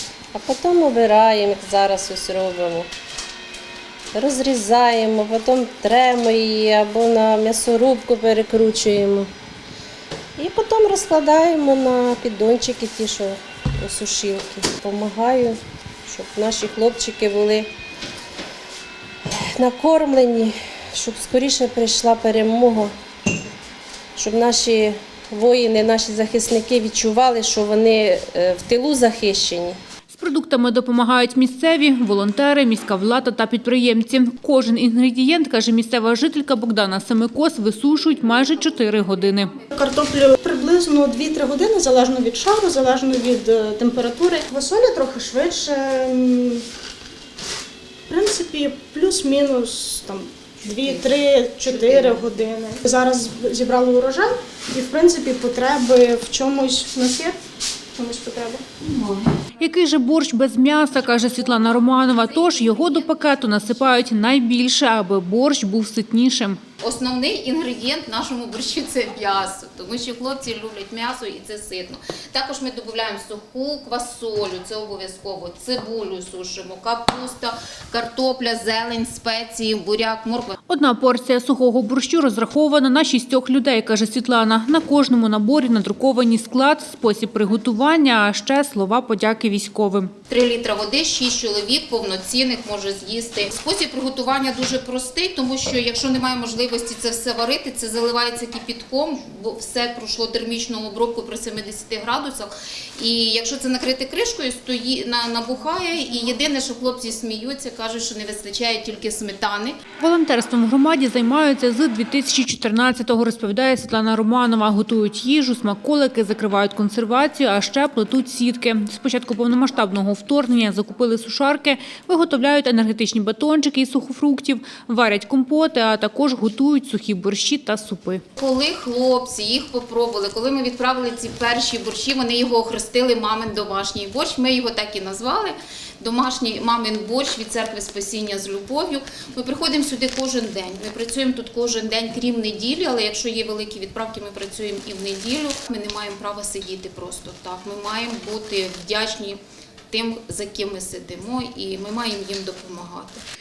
а потім обираємо, як зараз ось робимо. Розрізаємо, потім тремо її або на м'ясорубку перекручуємо. І потім розкладаємо на піддончики ті, що у сушилки. Помагаю, щоб наші хлопчики були накормлені, щоб скоріше прийшла перемога, щоб наші воїни, наші захисники відчували, що вони е, в тилу захищені. Продуктами допомагають місцеві, волонтери, міська влада та підприємці. Кожен інгредієнт, каже місцева жителька Богдана Семикос, висушують майже 4 години. Картоплю приблизно 2-3 години, залежно від шару, залежно від е, температури. Квасоля трохи швидше. В принципі, плюс-мінус там 2-3-4 години. Зараз зібрали урожай і, в принципі, потреби в чомусь в нас є. Чомусь потреба. Який же борщ без м'яса, каже Світлана Романова. Тож його до пакету насипають найбільше, аби борщ був ситнішим. Основний інгредієнт нашому борщу це м'ясо, тому що хлопці люблять м'ясо і це ситно. Також ми додаємо суху квасолю, це обов'язково, цибулю сушимо, капуста, картопля, зелень, спеції, буряк, морква. Одна порція сухого борщу розрахована на шістьох людей, каже Світлана. На кожному наборі надруковані склад, спосіб приготування, а ще слова подяки військовим. Три літра води, шість чоловік повноцінних може з'їсти. Спосіб приготування дуже простий, тому що якщо немає можливості це все варити, це заливається кипітком, бо все пройшло термічну обробку при 70 градусах. І якщо це накрити кришкою, стої на набухає. І єдине, що хлопці сміються, кажуть, що не вистачає тільки сметани. Волонтерством в громаді займаються з 2014-го, розповідає Світлана Романова. Готують їжу, смаколики, закривають консервацію, а ще плетуть сітки. З початку повномасштабного вторгнення закупили сушарки, виготовляють енергетичні батончики із сухофруктів, варять компоти, а також готують сухі борщі та супи. Коли хлопці їх попробували, коли ми відправили ці перші борщі, вони його охрестили мамин домашній борщ. Ми його так і назвали. Домашній мамин борщ від церкви спасіння з любов'ю. Ми приходимо сюди кожен день. Ми працюємо тут кожен день, крім неділі, але якщо є великі відправки, ми працюємо і в неділю. Ми не маємо права сидіти просто так. Ми маємо бути вдячні тим, за ким ми сидимо, і ми маємо їм допомагати.